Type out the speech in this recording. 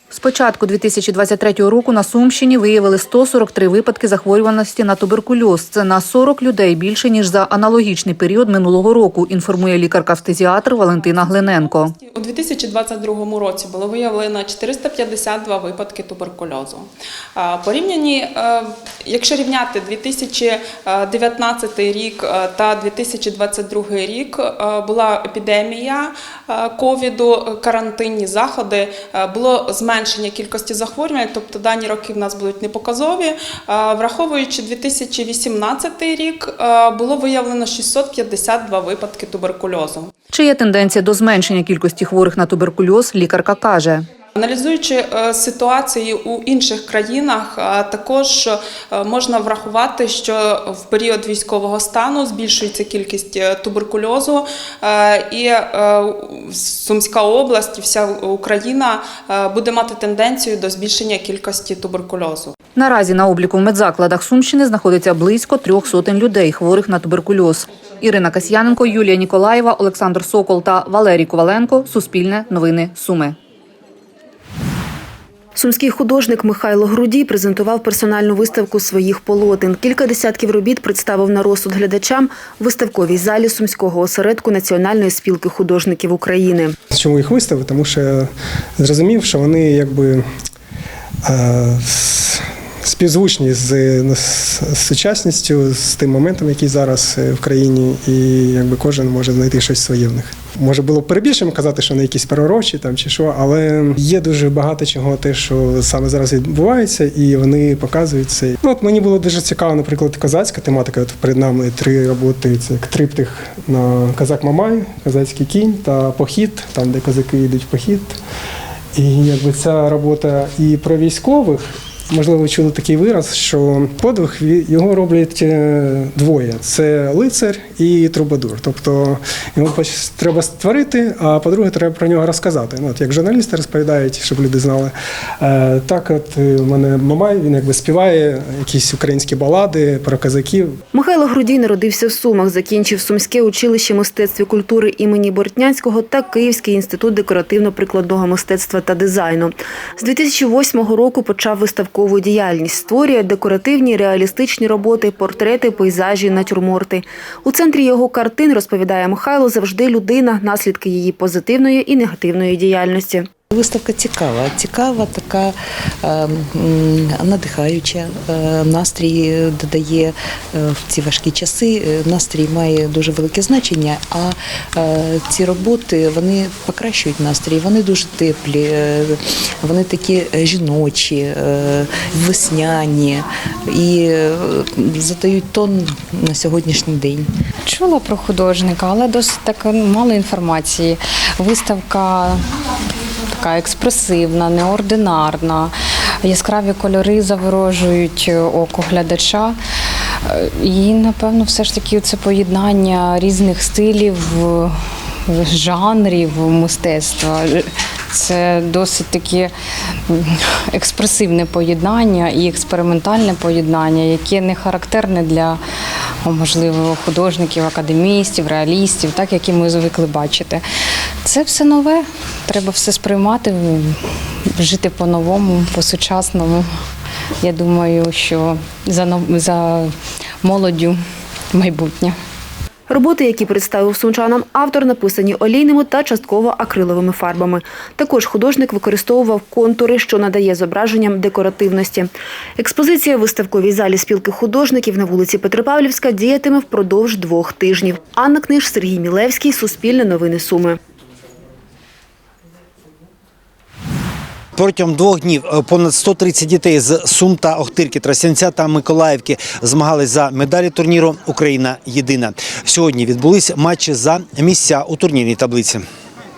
З початку 2023 року на Сумщині виявили 143 випадки захворюваності на туберкульоз. Це на 40 людей більше ніж за аналогічний період минулого року. Інформує лікарка-фтизіатр Валентина Глиненко. У 2022 році було виявлено 452 випадки туберкульозу. Порівняні, е, якщо рівняти 2019 рік е, та 2022 рік, е, була епідемія ковіду, карантинні заходи, було зменшення кількості захворювань, тобто дані роки в нас будуть непоказові. Враховуючи 2018 рік, було виявлено 652 випадки туберкульозу. Чи є тенденція до зменшення кількості хворих на туберкульоз, лікарка каже. Аналізуючи е, ситуації у інших країнах, е, також е, можна врахувати, що в період військового стану збільшується кількість туберкульозу, і Сумська область, вся Україна буде мати тенденцію до збільшення кількості туберкульозу. Наразі на обліку в медзакладах Сумщини знаходиться близько трьох сотень людей, хворих на туберкульоз. Ірина Касьяненко, Юлія Ніколаєва, Олександр Сокол та Валерій Коваленко. Суспільне новини Суми. Сумський художник Михайло Грудій презентував персональну виставку своїх полотен. Кілька десятків робіт представив на розсуд глядачам в виставковій залі Сумського осередку Національної спілки художників України. Чому їх виставив? Тому що зрозумів, що вони якби е, співзвучні з, з сучасністю, з тим моментом, який зараз е, в країні, і якби кожен може знайти щось своє в них. Може було б перебільшим казати, що вони якісь пророчі там чи що, але є дуже багато чого, те, що саме зараз відбувається, і вони показують це. Ну от мені було дуже цікаво, наприклад, козацька тематика. От перед нами три роботи: це триптих на казак Мамай, козацький кінь та похід, там де козаки йдуть в похід. І якби ця робота і про військових. Можливо, чули такий вираз, що подвиг його роблять е, двоє: це лицар і трубадур. Тобто поч- треба створити, а по-друге, треба про нього розказати. Ну, от як журналісти розповідають, щоб люди знали. Е, Так, от е, у мене Мамай, він якби співає якісь українські балади про козаків. Михайло Грудій народився в Сумах, закінчив Сумське училище мистецтв і культури імені Бортнянського та Київський інститут декоративно-прикладного мистецтва та дизайну. З 2008 року почав виставкову діяльність. Створює декоративні реалістичні роботи, портрети, пейзажі, натюрморти. У центрі його картин, розповідає Михайло, завжди людина, наслідки її позитивної і негативної діяльності. Виставка цікава, цікава, така е, надихаюча. Е, Настрій додає е, в ці важкі часи. е, Настрій має дуже велике значення. А е, ці роботи вони покращують настрій. Вони дуже теплі, вони такі жіночі, весняні і задають тон на сьогоднішній день. Чула про художника, але досить так мало інформації. Виставка така експресивна, неординарна, яскраві кольори заворожують око глядача. Е, І, напевно, все ж таки це поєднання різних стилів, жанрів мистецтва. Це досить таке експресивне поєднання і експериментальне поєднання, яке не характерне для можливо художників, академістів, реалістів, так які ми звикли бачити. Це все нове. Треба все сприймати, жити по-новому, по-сучасному. Я думаю, що за нов- за молоддю майбутнє. Роботи, які представив сумчанам автор, написані олійними та частково акриловими фарбами. Також художник використовував контури, що надає зображенням декоративності. Експозиція в виставковій залі спілки художників на вулиці Петропавлівська діятиме впродовж двох тижнів. Анна Книж, Сергій Мілевський, Суспільне новини Суми. Протягом двох днів е, понад 130 дітей з Сум та Охтирки, Тростянця та Миколаївки змагались за медалі турніру Україна єдина. Сьогодні відбулись матчі за місця у турнірній таблиці.